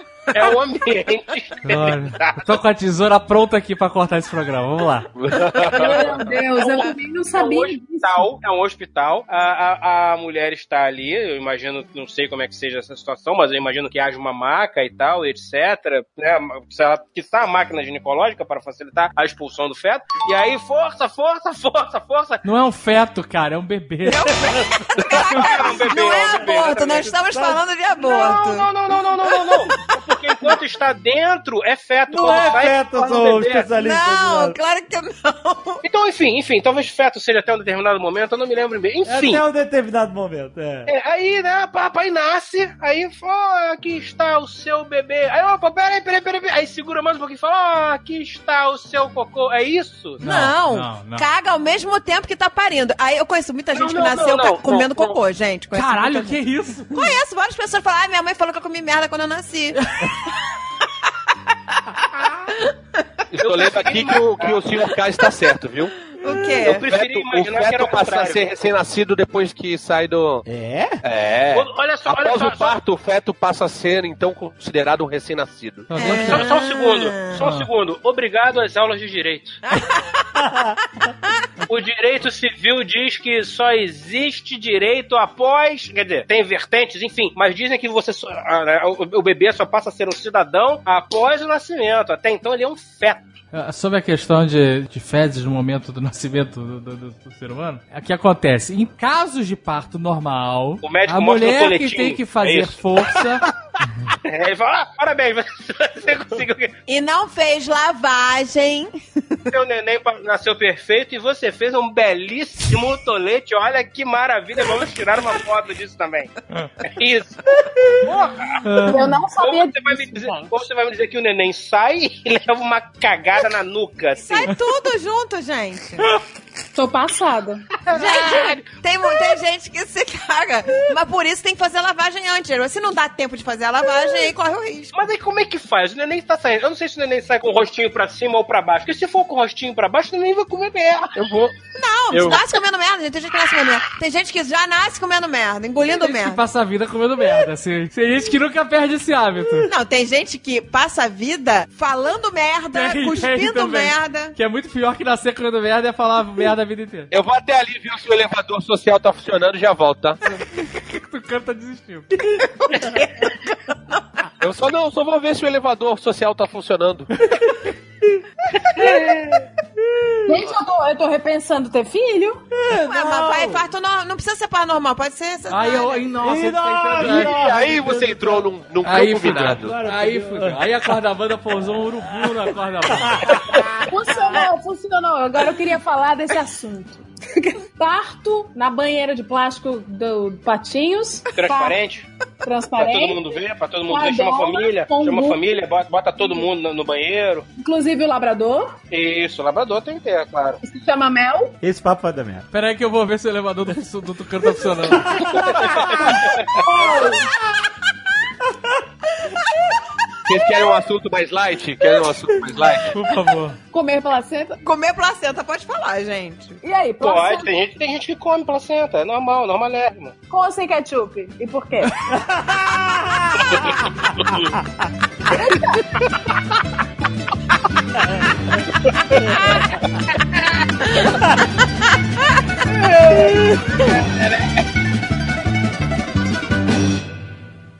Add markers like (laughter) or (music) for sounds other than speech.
É um ambiente (laughs) Eu tô com a tesoura pronta aqui pra cortar esse programa, vamos lá. Meu Deus, eu tá também não É um sabia disso. hospital, é um hospital. A, a, a mulher está ali, eu imagino, não sei como é que seja essa situação, mas eu imagino que haja uma maca e tal, etc. Né? Se ela quiçá a máquina ginecológica para facilitar a expulsão do feto. E aí, força, força, força, força. Não é um feto, cara, é um bebê. Caraca, um bebê, Não é um bebê, aborto, nós exatamente. estamos falando de Não, aborto. não, não, não, não, não, não, não. É Porque enquanto está dentro, é feto. Não Quando é sai, feto, eu torna sou bebê. especialista. Não, Eduardo. claro que não. Então, enfim, enfim, talvez feto seja até um determinado momento, eu não me lembro É bem. Enfim. Até um determinado momento, é. É, aí, né, papai nasce, aí fala, "Ó, aqui está o seu bebê. Aí, opa, peraí, peraí, peraí, peraí. Aí segura mais um pouquinho e fala, ó, aqui está o seu cocô. É isso? Não, Não, não, não. caga ao mesmo tempo que tá parindo. Aí eu conheço muita gente Não, não, que nasceu não, não, ca- comendo não, cocô, gente. Conheço Caralho, muita que isso? gente. Conheço várias pessoas que falam, ah, minha mãe falou que eu comi merda quando eu nasci. Estou lendo aqui que o, que o senhor K está certo, viu? O Eu quê? preferia o imaginar que era feto o passa a contrário. ser recém-nascido depois que sai do... É? É. Olha olha só, olha Após só, o só, parto, o feto passa a ser, então, considerado um recém-nascido. Meu É. só, Deus. só um segundo, só um segundo. Obrigado às aulas de (laughs) direito. o direito civil diz que só existe direito após, quer dizer, tem vertentes, enfim, mas dizem que você só- ah, né, o, o bebê só passa a ser um cidadão após o nascimento. Até então ele é um feto. Ah, Sobre a questão de, de fezes no momento do nascimento do, do- do- do ser humano, o que acontece? Em casos de parto normal, O médico a mostra mulher no que coletinho, tem que é fazer isso? força É, ele fala, ah, parabéns, (laughs) você conseguiu que E não fez lavagem. seu neném pa- nasceu perfeito e você fez um belíssimo tolete. Olha que maravilha, vamos tirar uma foto disso também. É isso. Eu não Ou sabia você, vai me disso. dizer, ou você vai me dizer que o neném sai (laughs) e leva uma cagada na nuca, assim. Sai tudo junto, gente. Tô passada. Gente, tem muita gente que se caga. Mas por isso tem que fazer a lavagem antes. Se não dá tempo de fazer a lavagem, aí corre o risco. Mas aí como é que faz? O neném tá saindo. Eu não sei se o neném sai com o rostinho pra cima ou pra baixo. Porque se for com o rostinho pra baixo, o neném vai comer merda. Eu vou. Não, Eu- nasce comendo merda, gente. Tem gente que nasce comendo merda. Tem gente que já nasce comendo merda, engolindo Tem gente que merda. passa a vida comendo merda. Assim. Tem gente que nunca perde esse hábito. Não, tem gente que passa a vida falando merda, Tem, tem Tá cuspindo também. merda. Que é muito pior que nascer comendo merda é falar merda a vida inteira. Eu vou até ali ver se o elevador social tá funcionando e já volto, tá? O cara tá desistindo. Eu só não, só vou ver se o elevador social tá funcionando. Gente, eu tô, eu tô repensando ter filho. Ué, mas vai, parto não, não precisa ser par normal, pode ser. ser- Aí eu. Ai, nossa, Ih, você tá nossa! E entrando. aí você entrou num, num Aí campo fudeu. minado. Aí fudeu. Aí a corda banda pousou um urubu na corda banda. (laughs) Funcionou, funcionou. Agora eu queria falar desse assunto. Parto na banheira de plástico do Patinhos. Transparente. Parto Pra todo Transparente. mundo ver, pra todo mundo ver. Adoro, Chama a família. com Chama a muito. família, bota, bota todo mundo no, no banheiro. Inclusive o labrador. Isso, labrador tem que ter, claro. que Se chama Mel. Esse papo vai dar merda. Pera aí que eu vou ver se o elevador do, do, do Tucano tá funcionando. Vocês querem um assunto mais light? Querem um assunto mais light? Por favor. Comer placenta. Comer placenta, pode falar, gente. E aí, Pode, placenta tem gente, tem gente que come placenta. É normal, normalérrimo. com ou sem ketchup? E por quê?